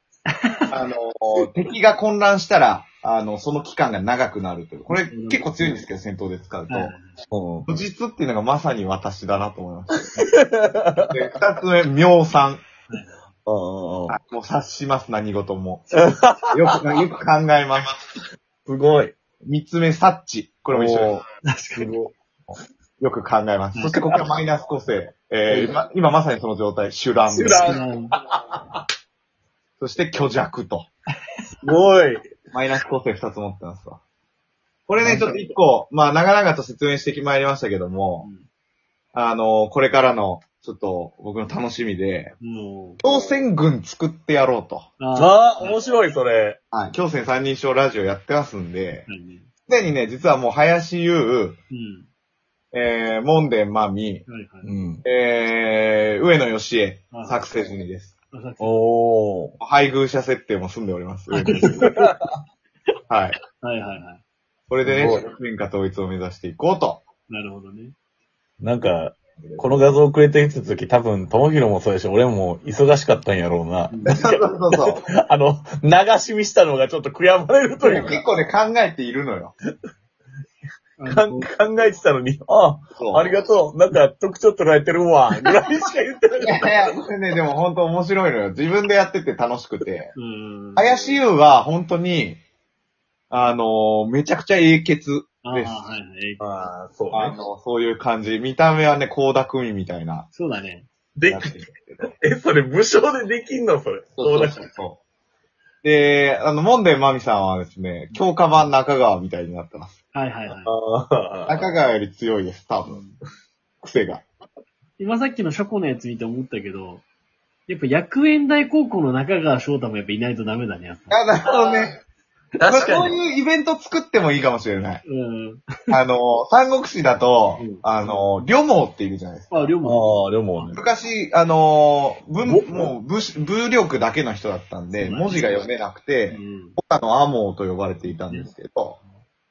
あのー、敵が混乱したら、あの、その期間が長くなるという。これ結構強いんですけど、戦闘で使うと。はいうん。無実っていうのがまさに私だなと思いました。で、二つ目、妙算。うんうもんう察します、何事も。よく、よく考えます。すごい。三つ目、察知。これも一緒です。確かに。よく考えます。そしてここがマイナス個性。えー、ま今まさにその状態、手乱です手乱そして虚弱と。すごい。マイナス構成二つ持ってますわ。これね、ちょっと一個、まあ、長々と説明してきまいりましたけども、うんあの、これからの、ちょっと、僕の楽しみで、も強戦軍作ってやろうと。う。ああ。ああ、面白い、それ。はい。強戦三人称ラジオやってますんで、はいねすでにね、実はもう、林優、うん。えー、門田真美、はいはい。うん。えー、上野義恵はい、作成済みです。浅草おー。配偶者設定も済んでおります。上野義恵はい。はいはいはい。これですごねい、文化統一を目指していこうと。なるほどね。なんか、この画像をくれてきたとき、多分、ともひろもそうやし、俺も忙しかったんやろうなう。んそうそうそう。あの、流し見したのがちょっと悔やまれるという結か、構ね、考えているのよ。かん考えてたのに、あそあ、ありがとう、なんか特徴捉えてるわ、ぐらいしか言ってなう。いかっやいや、これね、でも本当面白いのよ。自分でやってて楽しくて。うん。林優は本当に、あのーめちゃくちゃ英傑。ああ、はいはい。た。ああ、そうあね。の、そういう感じ。見た目はね、高田組みたいな。そうだね。でや、つですけどえ、それ無償でできんのそれ。そうそうそそう。で、あの、モンデンマミさんはですね、強化版中川みたいになってます。はいはいはい。あ中川より強いです、多分。癖が。今さっきのショコのやつ見て思ったけど、やっぱ薬園大高校の中川翔太もやっぱいないとダメだね、やっぱ。あ、なるほどね。ー確かそうに。いうイベント作ってもいいかもしれない。うん。あの、三国志だとうん、あの、両毛っているじゃないですか。あ、龍あ馬。ー、でもね。昔、あの、文、ぼもう武士、武力だけの人だったんで、文字が読めなくうて、ん。他のアモーと呼ばれていたんですけど、